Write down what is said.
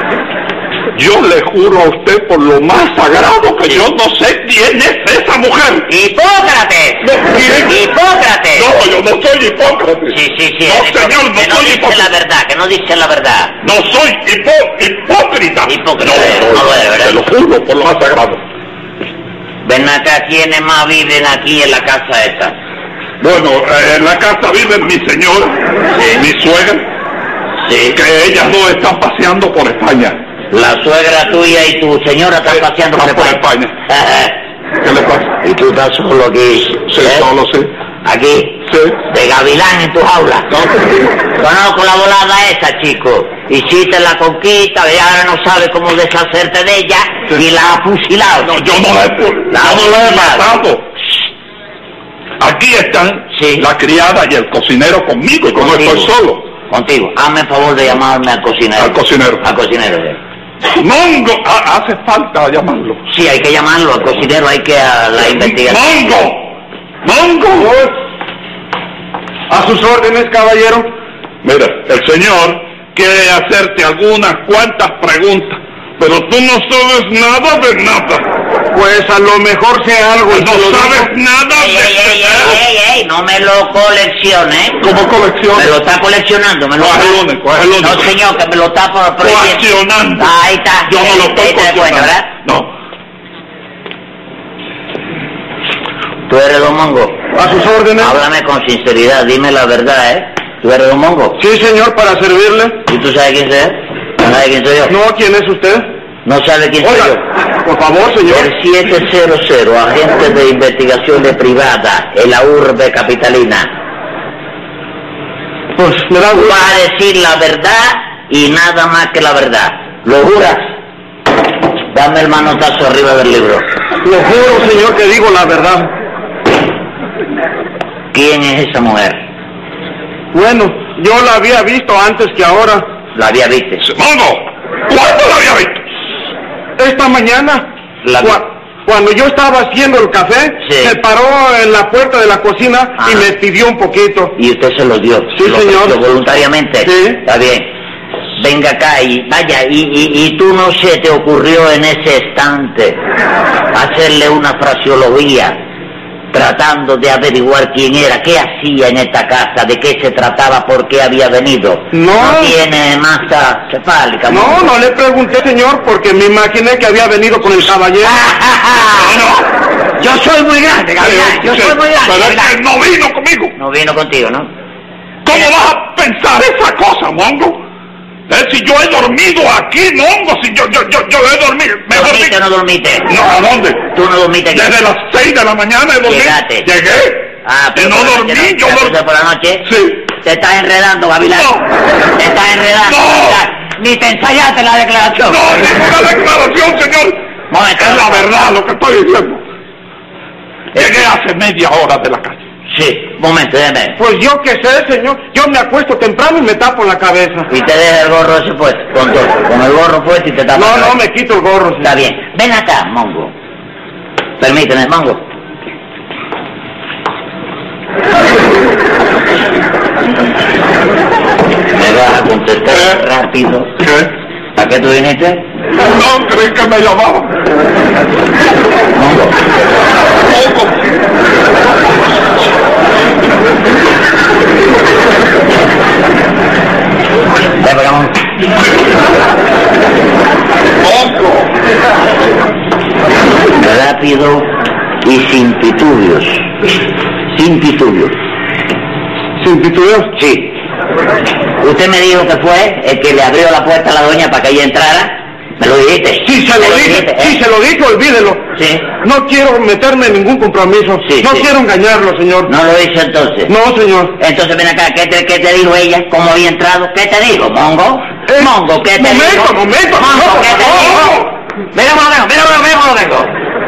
Yo le juro a usted por lo más sagrado que yo no sé quién es esa mujer. ¡Hipócrates! mire. ¡Hipócrates! No, yo no soy hipócrata. Sí, sí, sí. No, eres señor, no que no soy dice la hipócrita. verdad, que no dice la verdad. No soy hipó- hipócrita. Hipócrita, No, no lo es, ¿verdad? Te lo juro por lo más sagrado. Ven acá, ¿quiénes más viven aquí en la casa esta? Bueno, eh, en la casa vive mi señora, mi suegra, Sí. que ellas no están paseando por España. La suegra tuya y tu señora están Eh, paseando están por España. ¿Qué le pasa? y tú estás solo aquí. Sí, ¿eh? solo sí. Aquí. Sí. De gavilán en tu jaula. No, Conozco la volada esa, chico. Hiciste la conquista y ahora no sabes cómo deshacerte de ella y la has fusilado. no, yo no la he, pu- La yo no la he verdad. matado. Aquí están Sí. la criada y el cocinero conmigo, yo no Contigo. estoy solo. Contigo. Hazme el favor de llamarme al cocinero. Al cocinero. Al cocinero, sí. Mongo, Ah, hace falta llamarlo. Sí, hay que llamarlo al cocinero, hay que a la investigación. Mongo, Mongo. A sus órdenes, caballero. Mira, el señor quiere hacerte algunas cuantas preguntas, pero tú no sabes nada de nada. Pues a lo mejor sea algo y No se lo digo. sabes nada Ey, ey, ey, ey, de ey, ey, no me lo coleccione. ¿eh? Como colección. Me lo está coleccionando, me lo ¿Cuál es el está... único? ¿Cuál es el único? No, señor, que me lo está por por- Coaccionando. Ahí está. Yo no lo Ahí estoy Ah, te das cuenta, coaccionando. ¿verdad? No. Tú eres Don Mongo. A sus órdenes. Háblame con sinceridad, dime la verdad, ¿eh? Tú eres Don Mongo. Sí, señor, para servirle. ¿Y tú sabes quién soy? yo? ¿No sabes quién soy yo? No, ¿quién es usted? No sabes quién soy yo. Oiga, por favor, señor. El 700, agente de investigaciones privadas en la urbe capitalina. Pues me da Va a decir la verdad y nada más que la verdad. ¿Lo juras? Dame el manotazo arriba del libro. Lo juro, señor, que digo la verdad. ¿Quién es esa mujer? Bueno, yo la había visto antes que ahora. ¿La había visto? ¡Mono! ¿Cuándo la había visto? Esta mañana, La- cua- cuando yo estaba haciendo el café, Sí. se paró en la puerta de la cocina y Ajá. me pidió un poquito. Y usted se lo dio. Sí, lo señor. ofreció voluntariamente. Sí. Está bien. Venga acá y vaya, y, y, y tú no se te ocurrió en ese instante hacerle una fraseología tratando de averiguar quién era, qué hacía en esta casa, de qué se trataba, por qué había venido. No. tiene masa cefálica. No, no le pregunté, señor, porque me imaginé que había venido con el caballero. Ah, no. Yo soy muy grande, Gabriel. Yo Sí, soy muy grande. pero es Gabriel. que no vino conmigo. No vino contigo, ¿no? ¿Cómo vas a pensar esa cosa, Mongo? Eh, si yo he dormido aquí, Mongo, si yo, yo, yo, yo he dormido. Mejor ¿Dormiste o dicho- no dormiste? No, ¿a dónnde? Tú no dormiste aquí. Desde las seis de la mañana he dormido. Llegaste. Llegué. Ah, pero y no por la dormí, noche yo ¿Te dormí. puse por la noche? Sí. Te estás enredando, Gavilán. No. Te estás enredando, No. Gavilán. Ni te ensayaste la declaración. No, ninguna declaración, señor. Momento. Es la verdad lo que estoy diciendo. Llegué hace media hora de la calle. Sí, un momento, déjeme. Pues yo qué sé, señor. Yo me acuesto temprano y me tapo la cabeza. Y te deja el gorro ese puesto, con todo. Con el gorro puesto y te tapas. No, no, me quito el gorro, señor. Está bien. Ven acá, Mongo. Permíteme, Mongo. ¿Me vas a contestar ¿Eh? rápido? ¿Qué? ¿A qué tú viniste? No creí que me llamaba. Mongo. Mongo. Ven para acá, Mongo. Mongo. rápido y sin titubios. Sin titubios. Sin titubeos. Sí. Usted me dijo que fue el que le abrió la puerta a la doña para que ella entrara. ¿Me lo dijiste? Sí, se ¿Me lo dije, dijiste, sí, eh? se lo dije, olvídelo. Sí. No quiero meterme en ningún compromiso. Sí, no sí. quiero engañarlo, señor. ¿No lo hizo entonces? No, señor. Entonces ven acá, ¿qué te, qué te dijo ella? ¿Cómo había entrado? ¿Qué te dijo, Mongo? Eh, Mongo, ¿qué te momento, dijo? momento, Mongo, no, ¿qué te no, dijo? Mira cómo lo tengo, mira cómo lo- mira cómo lo tengo.